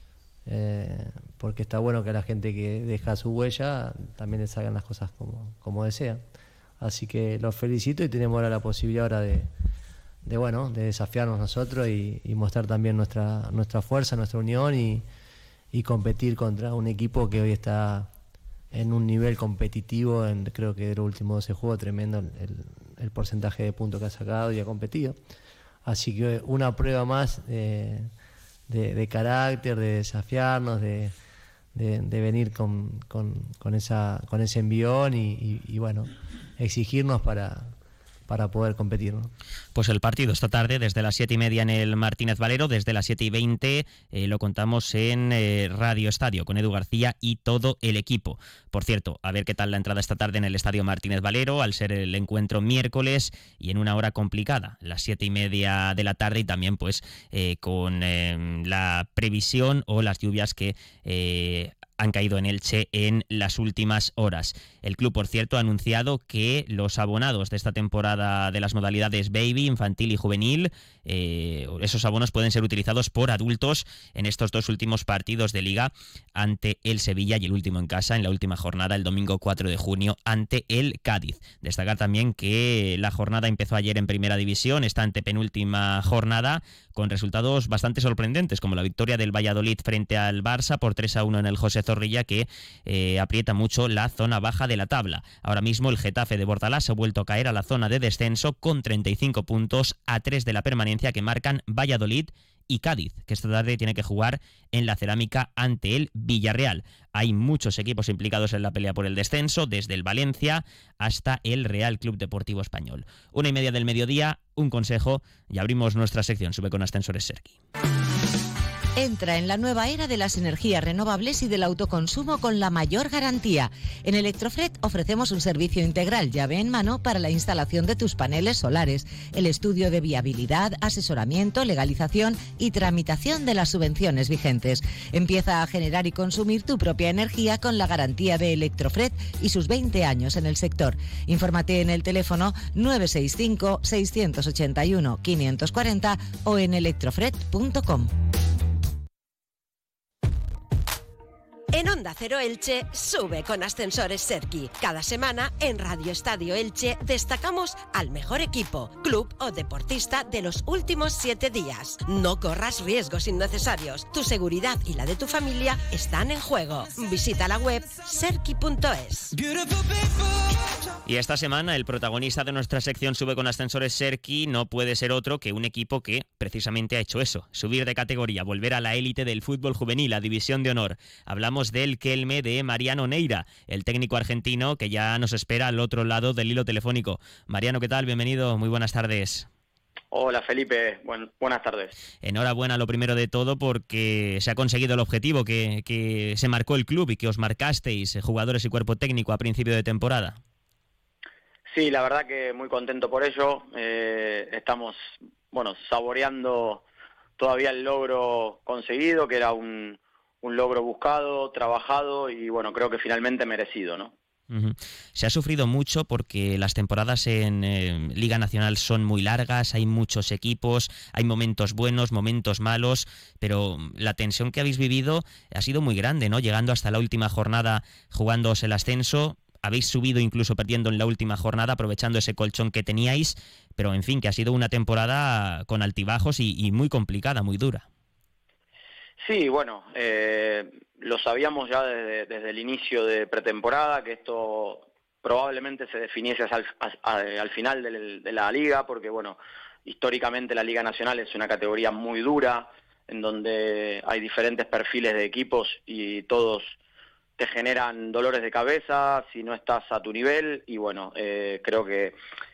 Eh, porque está bueno que la gente que deja su huella también les hagan las cosas como, como desean. Así que los felicito y tenemos ahora la posibilidad ahora de, de bueno, de desafiarnos nosotros y, mostrar también nuestra, nuestra fuerza, nuestra unión y competir contra un equipo que hoy está en un nivel competitivo, en, creo que de los últimos 12 juegos, tremendo el, porcentaje de puntos que ha sacado y ha competido. Así que una prueba más de, carácter, de desafiarnos, de, venir con, con, esa, con ese envión y bueno, exigirnos para, para poder competir. Pues el partido esta tarde desde las siete y media en el Martínez Valero, desde las siete y veinte eh, lo contamos en eh, Radio Estadio con Edu García y todo el equipo. Por cierto, a ver qué tal la entrada esta tarde en el Estadio Martínez Valero, al ser el encuentro miércoles y en una hora complicada, las siete y media de la tarde y también pues eh, con la previsión o las lluvias que han caído en Elche en las últimas horas. El club, por cierto, ha anunciado que los abonados de esta temporada de las modalidades baby, infantil y juvenil, eh, esos abonos pueden ser utilizados por adultos en estos dos últimos partidos de liga ante el Sevilla y el último en casa en la última jornada el domingo 4 de junio ante el Cádiz. Destacar también que la jornada empezó ayer en primera división, está ante penúltima jornada con resultados bastante sorprendentes, como la victoria del Valladolid frente al Barça por 3 a 1 en el José Zorrilla, que eh, aprieta mucho la zona baja de la tabla. Ahora mismo el Getafe de Bordalás ha vuelto a caer a la zona de descenso con 35 puntos a 3 de la permanencia que marcan Valladolid y Cádiz, que esta tarde tiene que jugar en la cerámica ante el Villarreal. Hay muchos equipos implicados en la pelea por el descenso, desde el Valencia hasta el Real Club Deportivo Español. Una y media del mediodía, un consejo y abrimos nuestra sección. Sube con ascensores Sergi. Entra en la nueva era de las energías renovables y del autoconsumo con la mayor garantía. En Electrofred ofrecemos un servicio integral llave en mano para la instalación de tus paneles solares, el estudio de viabilidad, asesoramiento, legalización y tramitación de las subvenciones vigentes. Empieza a generar y consumir tu propia energía con la garantía de Electrofred y sus 20 años en el sector. Infórmate en el teléfono 965 681 540 o en electrofred.com. En Onda Cero Elche sube con ascensores Serki. Cada semana en Radio Estadio Elche destacamos al mejor equipo, club o deportista de los últimos siete días. No corras riesgos innecesarios. Tu seguridad y la de tu familia están en juego. Visita la web serki.es. Y esta semana el protagonista de nuestra sección Sube con ascensores Serki no puede ser otro que un equipo que precisamente ha hecho eso, subir de categoría, volver a la élite del fútbol juvenil, a división de honor. Hablamos del Kelme de Mariano Neira, el técnico argentino que ya nos espera al otro lado del hilo telefónico. Mariano, ¿qué tal? Bienvenido, muy buenas tardes. Hola Felipe, buenas tardes. Enhorabuena lo primero de todo porque se ha conseguido el objetivo que, se marcó el club y que os marcasteis, eh, jugadores y cuerpo técnico, a principio de temporada. Sí, la verdad que muy contento por ello. Eh, estamos, bueno, saboreando todavía el logro conseguido, que era un, un logro buscado, trabajado y bueno, creo que finalmente merecido, ¿no? Se ha sufrido mucho porque las temporadas en eh, Liga Nacional son muy largas, hay muchos equipos, hay momentos buenos, momentos malos, pero la tensión que habéis vivido ha sido muy grande, ¿no? Llegando hasta la última jornada jugándoos el ascenso, habéis subido incluso perdiendo en la última jornada, aprovechando ese colchón que teníais, pero en fin, que ha sido una temporada con altibajos y muy complicada, muy dura. Sí, bueno, eh, lo sabíamos ya desde, el inicio de pretemporada que esto probablemente se definiese al, al final de la liga, porque bueno, históricamente la Liga Nacional es una categoría muy dura, en donde hay diferentes perfiles de equipos y todos te generan dolores de cabeza si no estás a tu nivel y bueno, eh, creo que,